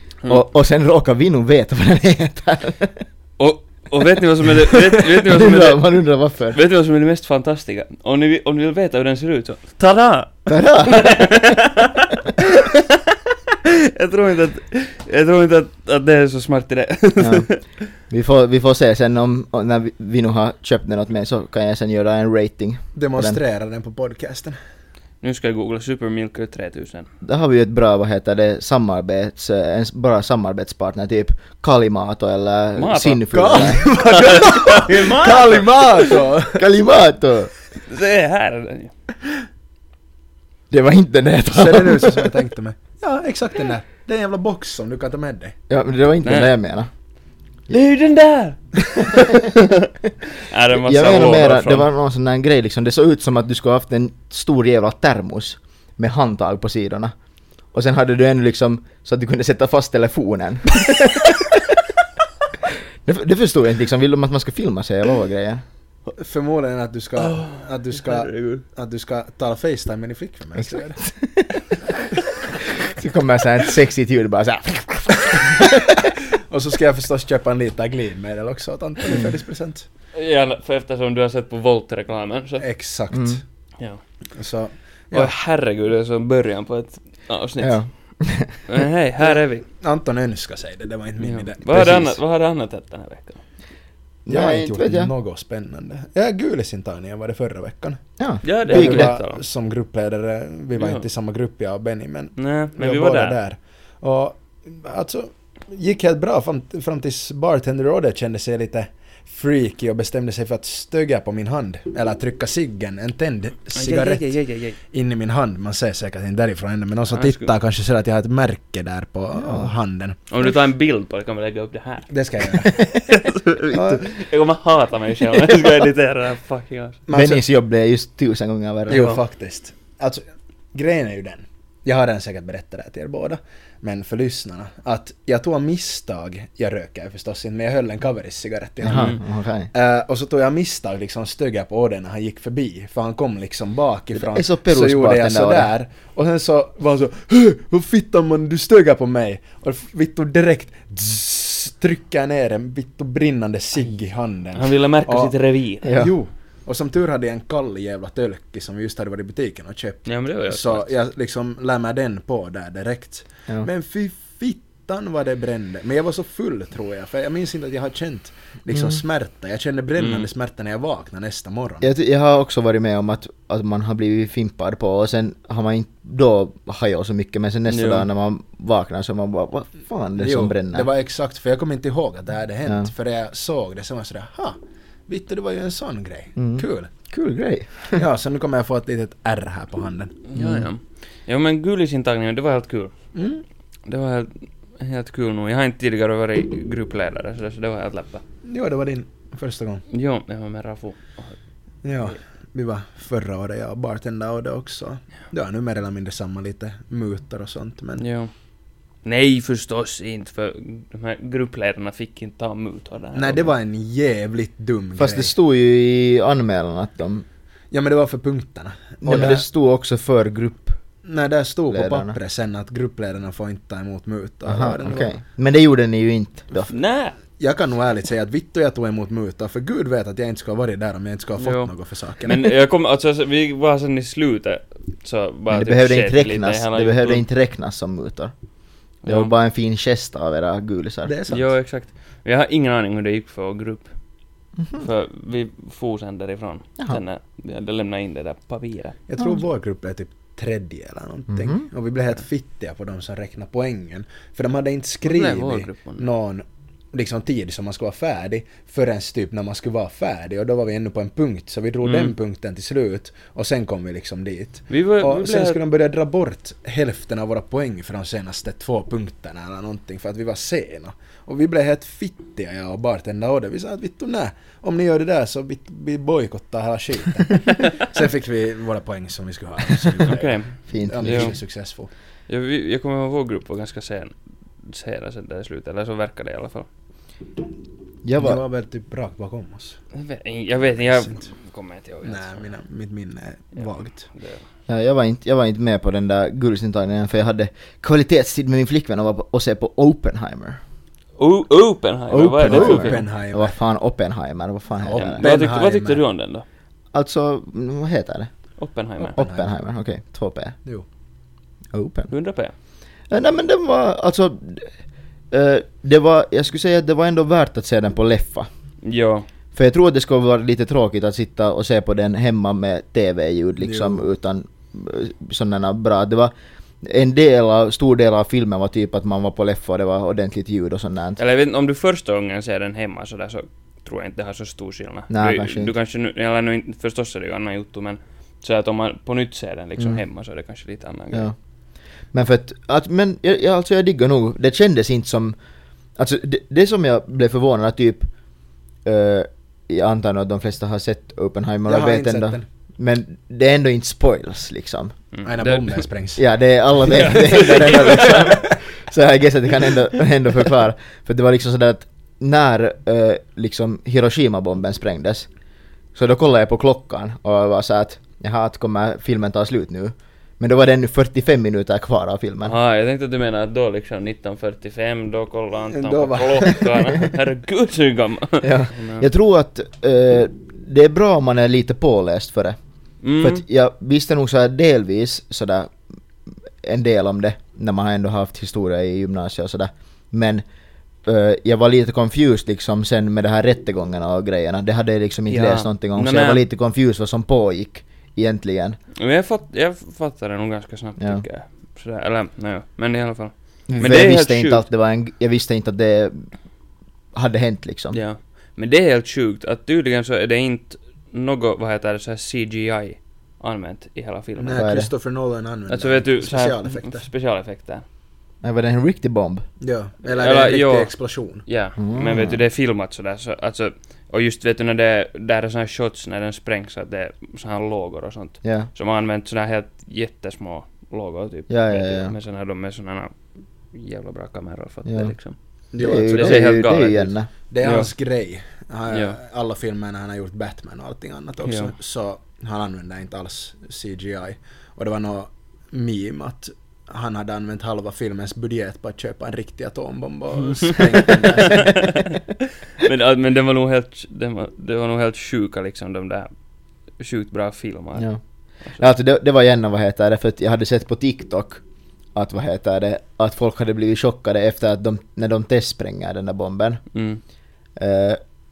Mm. Och, och sen råkar Vino veta vad den heter. Och, och vet ni vad som är det, vet, vet ni vad som Man är undrar, det, man undrar varför. vet ni vad som är det mest fantastiska? Om ni, vill- om ni vill veta hur den ser ut så, tada! jag tror inte att, jag tror inte att, att det är så smart i det. Ja. Vi, får, vi får se sen om, om- när Vino har köpt den åt mig så kan jag sen göra en rating. demonstrera den på podcasten. Nu ska jag googla Supermilker 3000. Där har vi ju ett bra, vad heter det, samarbets, en s- bra samarbetspartner, typ Kalimato eller Mato. Sinfula. Kalimato! Kalimato! Se här är den ju. Det var inte den jag Ser talade den om. ut så som jag tänkte mig? Ja, exakt den där. Det är en jävla box som du kan ta med dig. Ja, men det var inte Nej. den jag menade. Det är ju den där! är det en massa Jag menar hål mera, härifrån? det var någon sån där grej liksom, det såg ut som att du skulle ha haft en stor jävla termos med handtag på sidorna. Och sen hade du en liksom, så att du kunde sätta fast telefonen. det, det förstod jag inte liksom, vill de att man ska filma sig eller vad var grejen? Förmodligen att du ska, att du ska, Herregud. att du ska tala Facetime med din flickvän. så är det. Så kommer så här ett sexigt ljud bara såhär. Och så ska jag förstås köpa en liten glidmedel också åt Anton i födelsedagspresent. Ja, för eftersom du har sett på Volt-reklamen så... Exakt. Mm. Ja. Så, Åh herregud, det är som början på ett avsnitt. Ja. Men hej, här är vi. Anton önskar sig det, det var inte min Ja. idé. Vad har, du Precis. annat, vad har du annat hänt den här veckan? Jag har Nej, inte vet gjort jag. något spännande. Jag är gulisintagningen var det förra veckan. Ja. Ja, det är Jag vi var som gruppledare, vi var Ja. inte i samma grupp jag och Benny men Nej, men var vi var båda där. Och alltså, gick helt bra fram, fram tills bartender Rodde kände sig lite freaky och bestämde sig för att stöga på min hand. Eller trycka ciggen, en tänd cigarett Aj, aj, aj, aj, aj. in i min hand. Man ser säkert inte därifrån ännu men någon som Nej, skulle- tittar kanske ser att jag har ett märke där på handen. Om du tar en bild på det kan vi lägga upp det här. Det ska jag göra. Ja, Jag kommer hata mig själv när jag ska editera det här fucking avsnittet. men alltså- Bennys jobb blev just tusen gånger värre. Jo, Ja. faktiskt. Alltså, grejen är ju den. Jag har den säkert berättat det här till er båda. Men för lyssnarna. Att jag tog av misstag, jag röker förstås inte, men jag höll en Caveris-cigarett i handen. Jaha, Mm. okej. Eh, och så tog jag misstag liksom stögga på Ode när han gick förbi, för han kom liksom bakifrån. Det är så perusbart, gjorde jag den där sådär. Och sen så var han så "Hö, Vad fittan man, du stögar på mig! Och Vittu direkt tss, trycker jag ner en vittu brinnande cigg i handen. Han ville märka Ja. sitt revir. Ja. Jo. Och som tur hade jag en kall jävla tölkis som vi just hade varit i butiken och köpt. Ja, men det var ju Så smart. jag liksom lämnar den på där direkt. Ja. Men fy fittan vad det brände. Men jag var så full tror jag, för jag minns inte att jag har känt liksom Mm. smärta. Jag kände brännande Mm. smärta när jag vaknade nästa morgon. Jag, ty- jag har också varit med om att, att man har blivit fimpad på och sen har man inte då hajat så mycket men sen nästa Jo. dag när man vaknar så man bara vad fan det är som bränner. det var exakt, för jag kommer inte ihåg att det hade hänt. Ja. För jag såg det så var jag sådär, ha, Vittu det var ju en sån grej. Mm. Kul. Kul grej. Ja, så nu kommer jag få ett litet R här på handen. Ja, ja. Ja, men gulisintagningen, det var helt kul. Mm. Det var helt, helt kul nog. Jag har inte tidigare varit gruppledare, så det- så det var helt läppa. Jo, det var din första gång. Jo, jag var med Rafu. Ja, vi var förra året jag och bartender och det också. Ja, nu mer eller mindre samma lite mutor och sånt men Jo. Nej, förstås inte, för de här gruppledarna fick inte ta mutor där. Nej, det var en jävligt dum Fast grej. det stod ju i anmälan att de... Ja men det var för punkterna. Och Nej men där, det stod också för grupp. nej, där stod på Ledarna. pappret sen att gruppledarna får inte ta emot mutor. Aha, Vad det okej. nu var. Men det gjorde ni ju inte då. Nej! Jag kan nog ärligt säga att vittu jag tog emot mutor, för gud vet att jag inte ska ha varit där om jag inte ska ha fått Jo. något för saken. Men jag kom, alltså så- vi var sen i slutet, så bara Men det typ behövde sket inte lite i räknas, hela det behövde jutun. inte räknas som mutor. Det Ja. var bara en fin gest av era gulisar. det är sant. Jo, exakt. Jag har ingen aning hur det gick för vår grupp. För vi for sen därifrån. Mhm. Jaha. Sen när vi hade lämnat in det där papiret. Jag tror vår grupp är typ tredje eller någonting. Mhm. Och vi blev helt fittiga på de som räknade poängen. För de hade inte Vad blev vår skrivit grupp på nu? någon liksom tid som man skulle vara färdig förrän typ när man skulle vara färdig och då var vi ännu på en punkt så vi drog Mm. den punkten till slut och sen kom vi liksom dit. Vi var, vi blev Och sen helt- skulle de börja dra bort hälften av våra poäng för de senaste två punkterna eller någonting för att vi var sena. Och vi blev helt fittiga jag och bartendern och det. Vi sa att vittu nä, om ni gör det där så vi, vi bojkottar hela skiten. sen fick vi våra poäng som vi skulle ha. Så vi blev- Okej. Fint. Ja, Jo. mission successful. Jag, vi- jag kommer ihåg vår grupp var ganska sen. Sena sen där i slutet, eller så verkar det i alla fall. Jag Det var... var väl typ rakt bakom oss. Jag vet inte, jag, vet, inte, jag Sent. kommer inte ihåg. Nej, mina, mitt minne är Ja. vagt. Det- Ja, jag, var inte, jag var inte med på den där gulisintagningen för jag hade kvalitetstid med min flickvän och var på, och se på Oppenheimer. O- Oppenheimer, vad är det för Oppenheimer. film? Ja, Vad Oppenheimer. fan Oppenheimer, vad fan heter Oppen- det? Vad tyckte, vad tyckte du om den då? Alltså, mm, vad heter det? Oppenheimer? Opp- Oppenheimer, okej. 2P. Jo. Open. 100p? Eh, Nej men den var, alltså... eh, Det var, jag skulle säga att det var ändå värt att se den på Leffa. Ja. För jag tror att det skulle vara lite tråkigt att sitta och se på den hemma med TV-ljud liksom Jo. utan eh, sådana bra... Det var en del av, stor del av filmen var typ att man var på Leffa och det var ordentligt ljud och sånt där. Eller jag vet inte, om du första gången ser den hemma sådär så tror jag inte det har så stor skillnad. Nej, du, kanske du inte. kanske nu, eller nu inte, förstås är det ju annan jotto men så att om man på nytt ser den liksom hemma så är det kanske lite annan grej. Mm. Ja. Men för att, att men jag, jag- alltså jag diggar nog, det kändes inte som... Alltså det, det som jag blev förvånad att typ... eh, jag antar nog att de flesta har sett Oppenheimer Jag och har vet inte sett ändå. den. Men det är ändå inte spoils liksom. Mm. Aina Det- bomben sprängs. Ja, det är alla vet det händer ändå liksom. Så jag guess att jag kan ändå, ändå förklara. För det var liksom sådär att när eh, liksom Hiroshima-bomben sprängdes Så då kollade jag på klockan och jag var så här att jaha, att kommer filmen ta slut nu? Men då var det ännu 45 minuter kvar av filmen. Jaha, jag tänkte att du menar att då liksom 1945, då kollade Anton Då på var- klockan. Herregud så gammal! Mm. Ja. Jag tror att eh, det är bra om man är lite påläst för det. Mm. För att jag visste nog så här delvis sådär en del om det när man har ändå haft historia i gymnasiet och sådär. Men eh, jag var lite confused liksom sen med de här rättegångarna och grejerna. Det hade jag liksom inte Ja. läst någonting om Nej, så jag men- var lite confused vad som pågick egentligen. Men jag, fatt, jag fattar det nog ganska snabbt Ja. tycker jag. Sådär, eller nej, men i alla fall. Mm. Men För det är jag helt visste sjukt. inte att det var en, jag visste inte att det hade hänt liksom. Ja. Men det är helt sjukt att tydligen så är det inte något, vad heter det, så här CGI använt i hela filmen. Vad är När det? Christopher Nolan använder Alltså vet du, så här- specialeffekter. specialeffekter. Nej, var det en riktig bomb? Ja, eller, Eller, en riktig ja. explosion. Ja, Mm. men vet du det är filmat sådär så, alltså, och just vet du när det, där är såna här shots när den sprängs att det är såna här lågor och sånt. Ja. Som har använt såna här helt jättesmå lågor typ. Ja, ja, vet du. ja. Men sen har de med såna här jävla bra kameror för att Ja. det liksom. Det Ja, är ju, så alltså, det det det, ser är helt ju, det är galet ju ut. jävla. det är Ja. hans grej. Han, Ja. Alla filmer när han har gjort Batman och allting annat också, Ja. så han använder inte alls CGI. Och det var nå meme att han hade använt halva filmens budget på att köpa en riktig atombomb och sprängt den där. men, äh, men den var nog helt, den var, det var nog helt sjuka liksom de där sjukt bra filmer. Ja. Ja, alltså det, det var igen vad heter det, för att jag hade sett på TikTok att vad heter det, att folk hade blivit chockade efter att de, när de testspränger den där bomben. Mm. Eh,